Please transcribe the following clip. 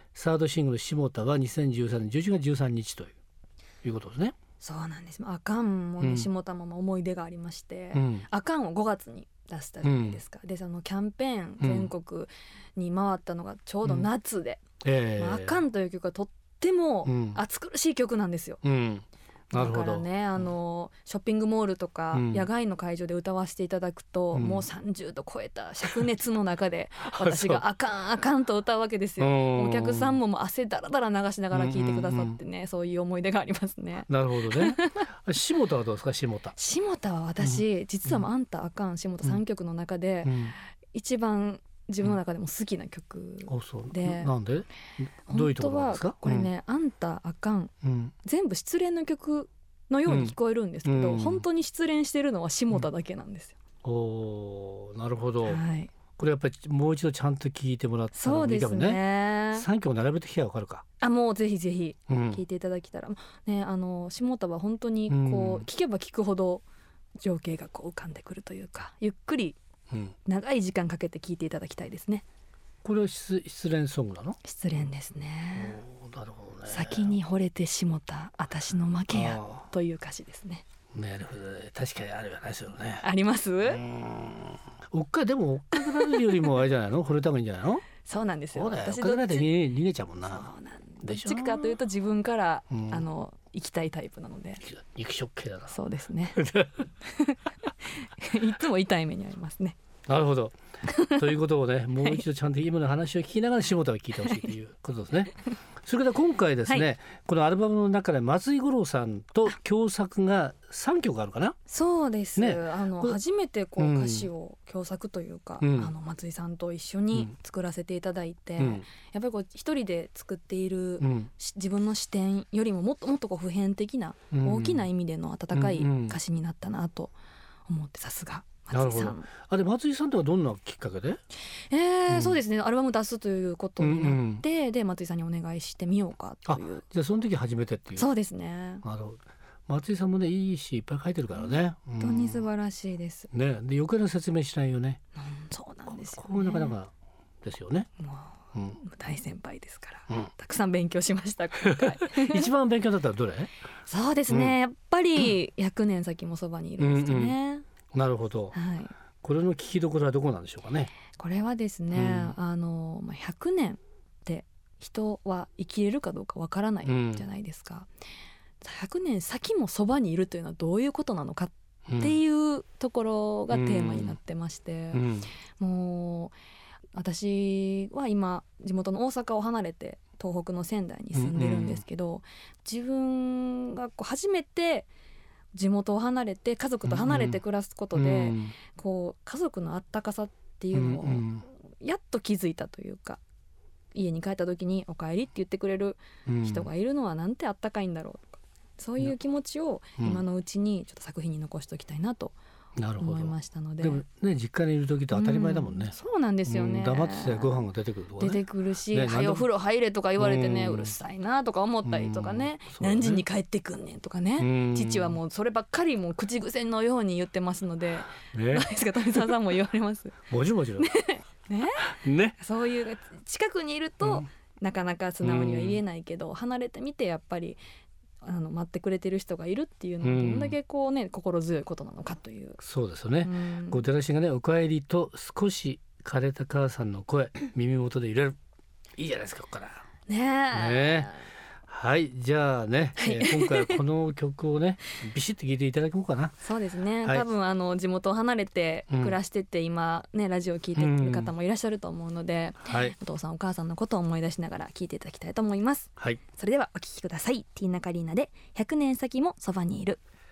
サードシングル「下田」は2013年11月13日といういうことですね。そうなんですあかんもうねん下玉も思い出がありまして、うんあかんを5月に出したじゃないですか、でそのキャンペーン全国に回ったのがちょうど夏で「ええまああかん」という曲がとってもうん暑苦しい曲なんですよ。うん、なるだほからど、ねあのショッピングモールとかうん野外の会場で歌わせていただくと、うんもう30度超えた灼熱の 中でそう私が「あかんあかん」と歌うわけですよ。おお客さんももう汗だらだら流しながら聴いてくださってね、そういう思い出があります ね。なるほどねあ下田はどうですか下 田、下田は私、実はもう「うあんたあかん」下田3曲の中でうん、一番自分の中でも好きな曲、おそうでなんでどういうところなんですか本当はこれ、ね「あんたあかんうんうん」全部失恋の曲のように聞こえるんですけど、うん本当に失恋してるのは下田だけなんですよ。おーなるほど、はい、これやっぱりもう一度ちゃんと聞いてもらったそらういいでかすもねね。三曲並べて聞きゃわかるか、あもうぜひぜひうん聞いていただけたら、ねあの下田は本当にこう、うん聞けば聞くほど情景がこう浮かんでくるというかゆっくりうん長い時間かけて聞いていただきたいですね。これは失失恋ソングなの、失恋ですね。おーなるほどね先に惚れてしもた私の負けやあという歌詞ですねーなるほどね確かにあれはないですよねあります、うんおっかでもおっかくなるよりもあれじゃないの惚れた方がいいんじゃないのそうなんですよそうだよおっ 私かくどなっいとち逃げ逃げちゃうもんそうななんですどっでしょちかというと自分から、うんあの行きたいタイプなので肉食系だなそうで すね いつも痛い目にありますねなるほ ど。ということをね、もう一度ちゃんと今の話を聞きながら下田を聞いてほしいということですね。それから今回ですね、はこのアルバムの中で松井五郎さんと共作が3曲あるかな。そうです、ねあのこれ初めてこううん歌詞を共作というか、うんあの松井さんと一緒に作らせていただいて、うん、やっぱりこう一人で作っているうん、し自分の視点よりももっともっとこう普遍的なうん大きな意味での温かいうんうん歌詞になったなと思ってさすが松井さなるん。あれ松井さんとはどんなきっかけで？えーうんそうですねアルバム出すということになって、で松井さんにお願いしてみようかというじゃあその時初めてっていう。そうですねあの松井さんもねいい詩いっぱい書いてるからね。本当にう素ん晴らしいです、ね、で余計な説明しないよね。うんそうなんですよ、ね、ここもなかなかですよね。もうん。う大先輩ですから、 うんたくさん勉強しま した今回一番勉強だったらどれ？ そうですね、うんやっぱり100年先もそばにいるんですかね、なるほど。はいこれの聞きどころはどこなんでしょうかね。これはですね、うあのまあ100年って人は生きれるかどうかわからないじゃないですか、100年先もそばにいるというのはどういうことなのかうんっていうところがテーマになってまして、うんもう私は今地元の大阪を離れて東北の仙台に住んでるんですけど、自分がこう初めて地元を離れて家族と離れて暮らすことで、うんこう家族のあったかさっていうのをうんやっと気づいたというか家に帰った時に「おかえり」って言ってくれるうん人がいるのはなんてあったかいんだろうとかそういう気持ちをうん今のうちにちょっと作品に残しておきたいなとなるほ思いどましたので。でもね実家にいる時って当たり前だもんうね、そうなんですようね。ん黙っててご飯が出てくるとか出ねてくるし「ねはよ何でもお風呂入れ」とか言われてねうんうるさいなとか思ったりとかねうんそうだね何時に帰ってくんねんとかね父はもうそればっかりもう口癖のように言ってますのでうんどうねですか富澤さんも言われ ますもじもじだ ねねそういう近くにいるうとんなかなか素直には言えないけど、離れてみてやっぱりあの待ってくれてる人がいるっていうのはうどんんだけこうね、心強いことなのかという。そうですよねう、んこう出だしがねおかえりと少し枯れた 母さんの声耳元で揺れるいいじゃないですかここからねえねはいじゃあね、えー今回はこ の曲をねビシッと聴いていただこうかなそうですね、はい多分あの地元を離れてうん暮らしてて、今ねラジオを聞いてる方もいらっしゃると思うので、はいお父さんお母さんのことを思い出しながら聞いていただきたいと思いますはいそれではお聞きくださいティーナカリーナで100年先もそばにいる